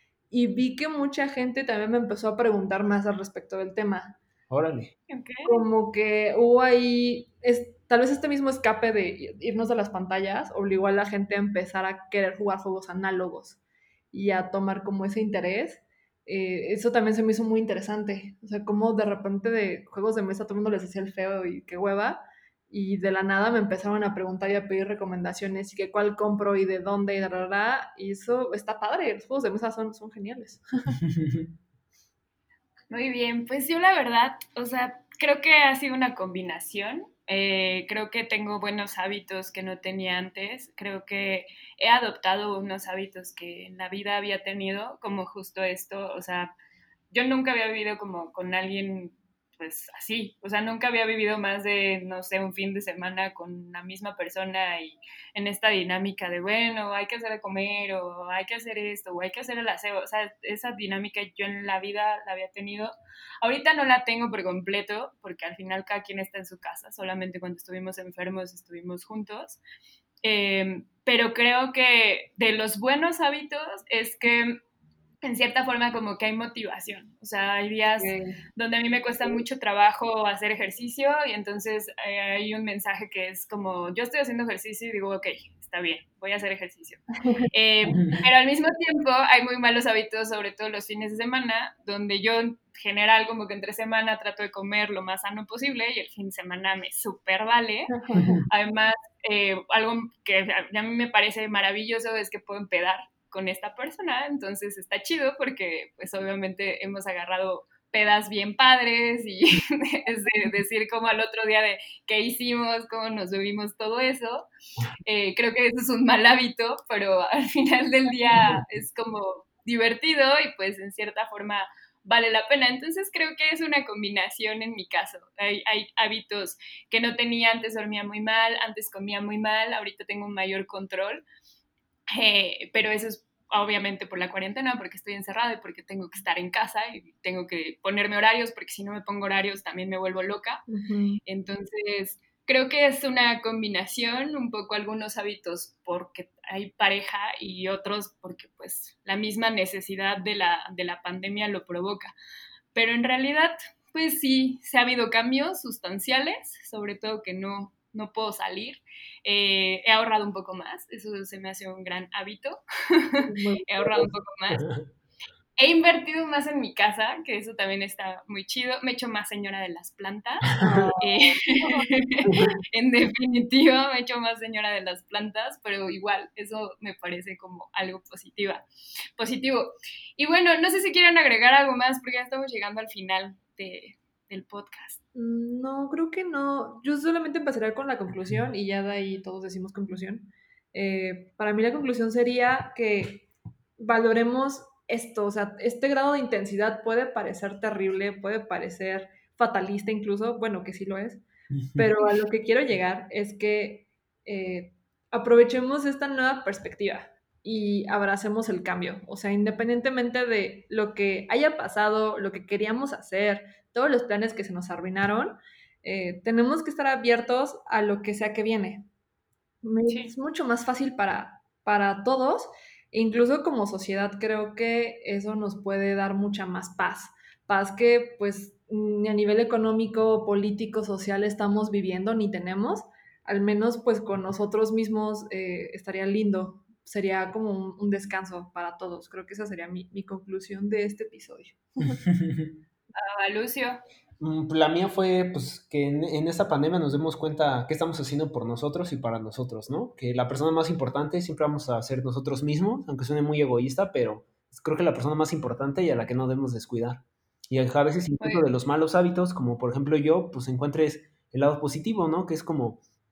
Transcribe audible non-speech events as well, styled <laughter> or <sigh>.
y vi que mucha gente también me empezó a preguntar más al respecto del tema. Órale. Ok. Como que hubo ahí, es, tal vez este mismo escape de irnos de las pantallas obligó a la gente a empezar a querer jugar juegos análogos y a tomar como ese interés. Eh, eso también se me hizo muy interesante. O sea, como de repente de juegos de mesa todo el mundo les hacía el feo y qué hueva. Y de la nada me empezaron a preguntar y a pedir recomendaciones y que cuál compro y de dónde y de la, la, la. Y eso está padre. Los juegos de mesa son, son geniales. <laughs> Muy bien, pues yo la verdad, o sea, creo que ha sido una combinación. Eh, creo que tengo buenos hábitos que no tenía antes. Creo que he adoptado unos hábitos que en la vida había tenido, como justo esto. O sea, yo nunca había vivido como con alguien pues así, o sea, nunca había vivido más de, no sé, un fin de semana con la misma persona y en esta dinámica de, bueno, hay que hacer de comer o hay que hacer esto o hay que hacer el aseo, o sea, esa dinámica yo en la vida la había tenido. Ahorita no la tengo por completo porque al final cada quien está en su casa, solamente cuando estuvimos enfermos estuvimos juntos. Eh, pero creo que de los buenos hábitos es que en cierta forma como que hay motivación. O sea, hay días Sí. donde a mí me cuesta mucho trabajo hacer ejercicio y entonces eh, hay un mensaje que es como, yo estoy haciendo ejercicio y digo, ok, está bien, voy a hacer ejercicio. <laughs> Eh, pero al mismo tiempo hay muy malos hábitos, sobre todo los fines de semana, donde yo en general como que entre semana trato de comer lo más sano posible y el fin de semana me super vale. Además, eh, algo que a mí me parece maravilloso es que puedo empedar con esta persona, entonces está chido porque pues obviamente hemos agarrado pedas bien padres y <laughs> es de decir como al otro día de qué hicimos, cómo nos bebimos todo eso. Eh, creo que eso es un mal hábito, pero al final del día <laughs> es como divertido y pues en cierta forma vale la pena. Entonces creo que es una combinación en mi caso. Hay, hay, hábitos que no tenía, antes dormía muy mal, antes comía muy mal, ahorita tengo un mayor control, eh, pero eso es obviamente por la cuarentena, porque estoy encerrada y porque tengo que estar en casa y tengo que ponerme horarios, porque si no me pongo horarios también me vuelvo loca. Entonces, creo que es una combinación, un poco algunos hábitos porque hay pareja y otros porque pues la misma necesidad de la, de la pandemia lo provoca. Pero en realidad, pues sí, se ha habido cambios sustanciales, sobre todo que no, no puedo salir. Eh, he ahorrado un poco más, eso se me hace un gran hábito. <laughs> he ahorrado un poco más. <laughs> He invertido más en mi casa, que eso también está muy chido. Me he hecho más señora de las plantas. <laughs> Eh, en definitiva, me he hecho más señora de las plantas, pero igual, eso me parece como algo positiva, positivo. Y bueno, no sé si quieren agregar algo más, porque ya estamos llegando al final del podcast. Mm, no, creo que no. Yo solamente empezaré con la conclusión y ya de ahí todos decimos conclusión. Eh, para mí la conclusión sería que valoremos esto, o sea, este grado de intensidad puede parecer terrible, puede parecer fatalista incluso, bueno, que sí lo es, pero a lo que quiero llegar es que eh, aprovechemos esta nueva perspectiva y abracemos el cambio, o sea, independientemente de lo que haya pasado, lo que queríamos hacer, todos los planes que se nos arruinaron, eh, tenemos que estar abiertos a lo que sea que viene. Es mucho más fácil para, para todos incluso como sociedad creo que eso nos puede dar mucha más paz. Paz que pues ni a nivel económico, político, social estamos viviendo ni tenemos. Al menos pues con nosotros mismos eh, estaría lindo. Sería como un, descanso para todos. Creo que esa sería mi, mi conclusión de este episodio. <laughs> ah, Lucio. Mm, la mía fue pues que en, esta pandemia nos demos cuenta qué estamos haciendo por nosotros y para nosotros, ¿no? Que la persona más importante siempre vamos a ser nosotros mismos, aunque suene muy egoísta, pero creo que la persona más importante y a la que no debemos descuidar. Y a veces incluso de los malos hábitos, como por ejemplo yo, pues encuentres el lado positivo, ¿no? Que es como